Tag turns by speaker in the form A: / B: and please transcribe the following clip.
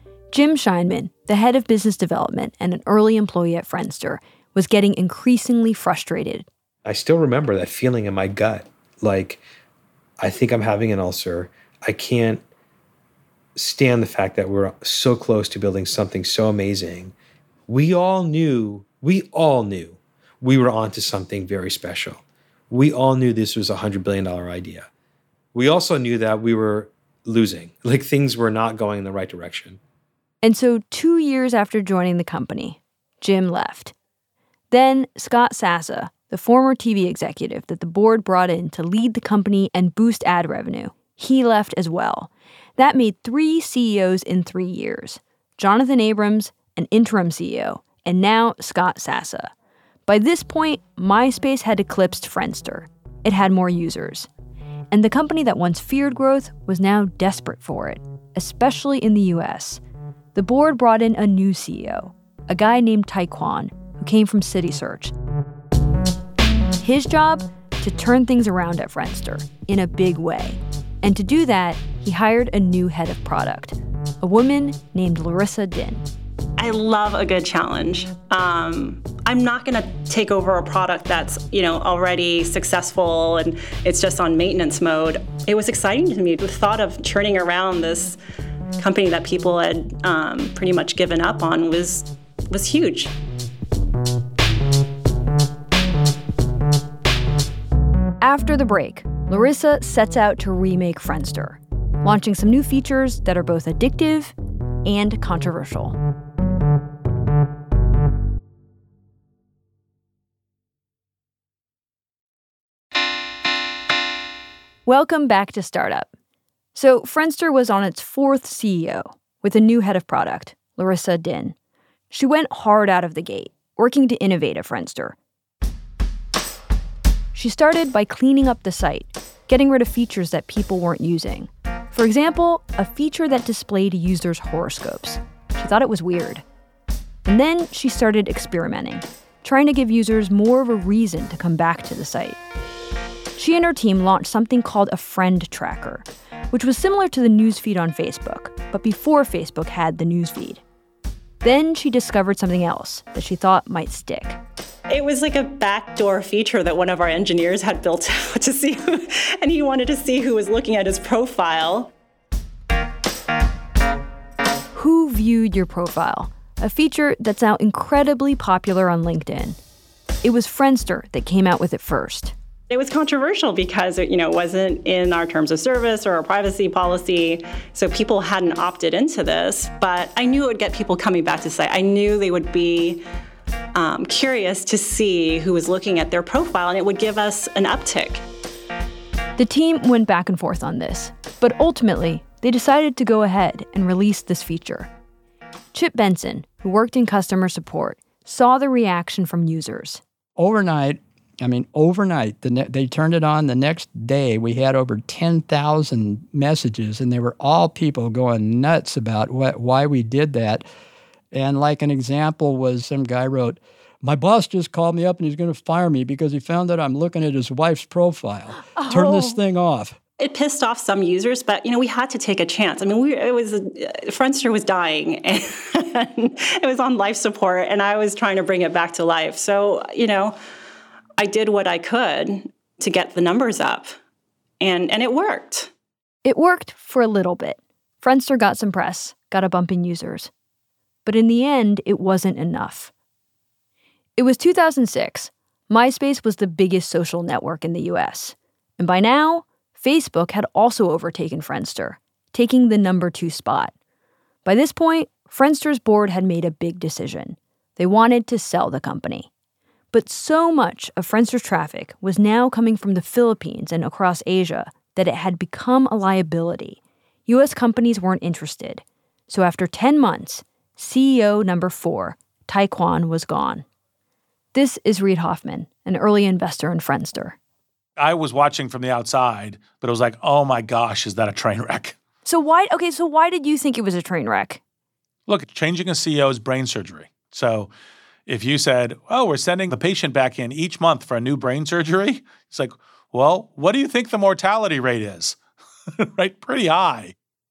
A: Jim Scheinman, the head of business development and an early employee at Friendster, was getting increasingly frustrated.
B: I still remember that feeling in my gut like, I think I'm having an ulcer. I can't stand the fact that we're so close to building something so amazing. We all knew, we all knew we were onto something very special we all knew this was a $100 billion idea. We also knew that we were losing, like things were not going in the right direction.
A: And so, two years after joining the company, Jim left. Then, Scott Sassa, the former TV executive that the board brought in to lead the company and boost ad revenue, he left as well. That made three CEOs in three years Jonathan Abrams, an interim CEO, and now Scott Sassa. By this point, MySpace had eclipsed Friendster. It had more users. And the company that once feared growth was now desperate for it, especially in the US. The board brought in a new CEO, a guy named Taek Kwon, who came from CitySearch. His job? to turn things around at Friendster in a big way. And to do that, he hired a new head of product, a woman named Larissa Din.
C: I love a good challenge. Um, I'm not going to take over a product that's you know already successful and it's just on maintenance mode. It was exciting to me the thought of turning around this company that people had um, pretty much given up on was was huge.
A: After the break, Larissa sets out to remake Friendster, launching some new features that are both addictive and controversial. Welcome back to Startup. So, Friendster was on its fourth CEO with a new head of product, Larissa Din. She went hard out of the gate, working to innovate at Friendster. She started by cleaning up the site, getting rid of features that people weren't using. For example, a feature that displayed users' horoscopes. She thought it was weird. And then she started experimenting, trying to give users more of a reason to come back to the site. She and her team launched something called a friend tracker, which was similar to the newsfeed on Facebook, but before Facebook had the newsfeed. Then she discovered something else that she thought might stick.
C: It was like a backdoor feature that one of our engineers had built out to see, who, and he wanted to see who was looking at his profile.
A: Who viewed your profile? A feature that's now incredibly popular on LinkedIn. It was Friendster that came out with it first.
C: It was controversial because it, you know, it wasn't in our terms of service or our privacy policy, so people hadn't opted into this. But I knew it would get people coming back to site. I knew they would be um, curious to see who was looking at their profile, and it would give us an uptick.
A: The team went back and forth on this, but ultimately, they decided to go ahead and release this feature. Chip Benson, who worked in customer support, saw the reaction from users.
D: Overnight, I mean, overnight, the ne- they turned it on. The next day, we had over 10,000 messages, and they were all people going nuts about what, why we did that. And like an example was some guy wrote, my boss just called me up and he's going to fire me because he found that I'm looking at his wife's profile. Oh. Turn this thing off.
C: It pissed off some users, but you know we had to take a chance. I mean, we it was uh, Friendster was dying, and it was on life support, and I was trying to bring it back to life. So you know, I did what I could to get the numbers up, and, and it worked.
A: It worked for a little bit. Friendster got some press, got a bump in users. But in the end, it wasn't enough. It was 2006. MySpace was the biggest social network in the US. And by now, Facebook had also overtaken Friendster, taking the number two spot. By this point, Friendster's board had made a big decision. They wanted to sell the company. But so much of Friendster's traffic was now coming from the Philippines and across Asia that it had become a liability. US companies weren't interested. So after 10 months, CEO number four, Taek Kwon, was gone. This is Reid Hoffman, an early investor in Friendster.
E: I was watching from the outside, but it was like, oh my gosh, is that a train wreck?
A: So why okay, so why did you think it was a train wreck?
E: Look, changing a CEO is brain surgery. So if you said, "Oh, we're sending the patient back in each month for a new brain surgery," it's like, "Well, what do you think the mortality rate is?" right, pretty high.